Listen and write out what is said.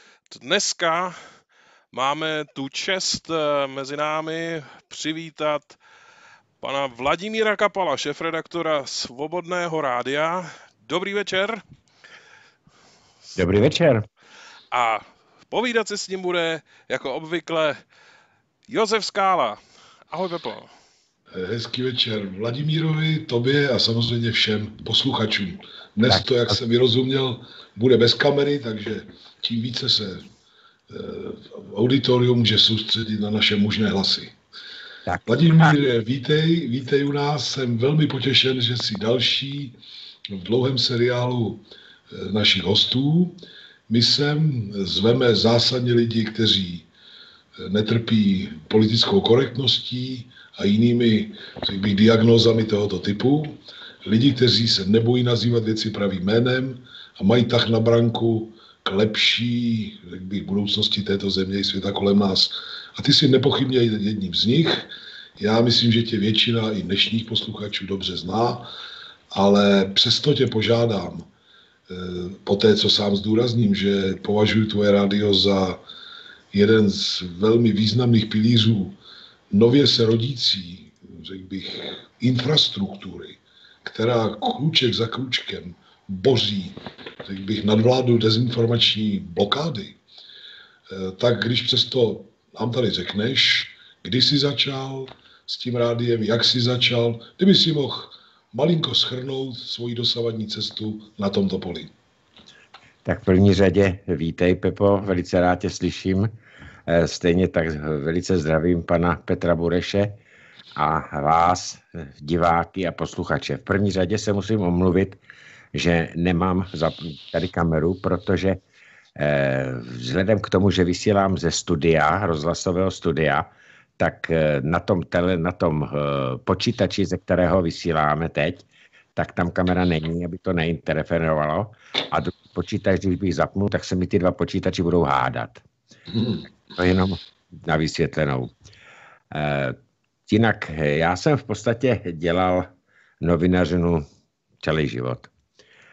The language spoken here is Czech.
Dneska máme tu čest eh, mezi námi přivítat pana Vladimíra Kapala, šefredaktora Svobodného rádia. Dobrý večer. Dobrý večer. A povídat se s ním bude, jako obvykle, Josef Skála. Ahoj Pepo. Hezký večer Vladimírovi, tobě a samozřejmě všem posluchačům. Dnes tak. to, jak jsem vyrozuměl, bude bez kamery, takže tím více se eh, auditorium může soustředit na naše mužné hlasy. Tak. Vladimír, vítej, vítej u nás. Jsem velmi potěšen, že jsi další v dlouhém seriálu eh, našich hostů. My sem zveme zásadně lidi, kteří netrpí politickou korektností a jinými bych, diagnózami tohoto typu. Lidi, kteří se nebojí nazývat věci pravým jménem a mají tah na branku k lepší bych, budoucnosti této země i světa kolem nás. A ty si nepochybně jedním z nich. Já myslím, že tě většina i dnešních posluchačů dobře zná, ale přesto tě požádám, eh, po té, co sám zdůrazním, že považuji tvoje rádio za jeden z velmi významných pilířů nově se rodící, řekl bych, infrastruktury, která kruček za kručkem boří, řekl bych, nadvládu dezinformační blokády, eh, tak když přesto nám tady řekneš, kdy jsi začal s tím rádiem, jak jsi začal, kdyby si mohl malinko schrnout svoji dosavadní cestu na tomto poli. Tak v první řadě vítej, Pepo, velice rád tě slyším. Eh, stejně tak velice zdravím pana Petra Bureše a vás, diváky a posluchače. V první řadě se musím omluvit, že nemám tady kameru, protože eh, vzhledem k tomu, že vysílám ze studia, rozhlasového studia, tak eh, na tom, tele, na tom počítači, ze kterého vysíláme teď, tak tam kamera není, aby to neinterferovalo. A počítač, když bych zapnul, tak se mi ty dva počítači budou hádat. To jenom na vysvětlenou. E, jinak já jsem v podstatě dělal novinařinu celý život.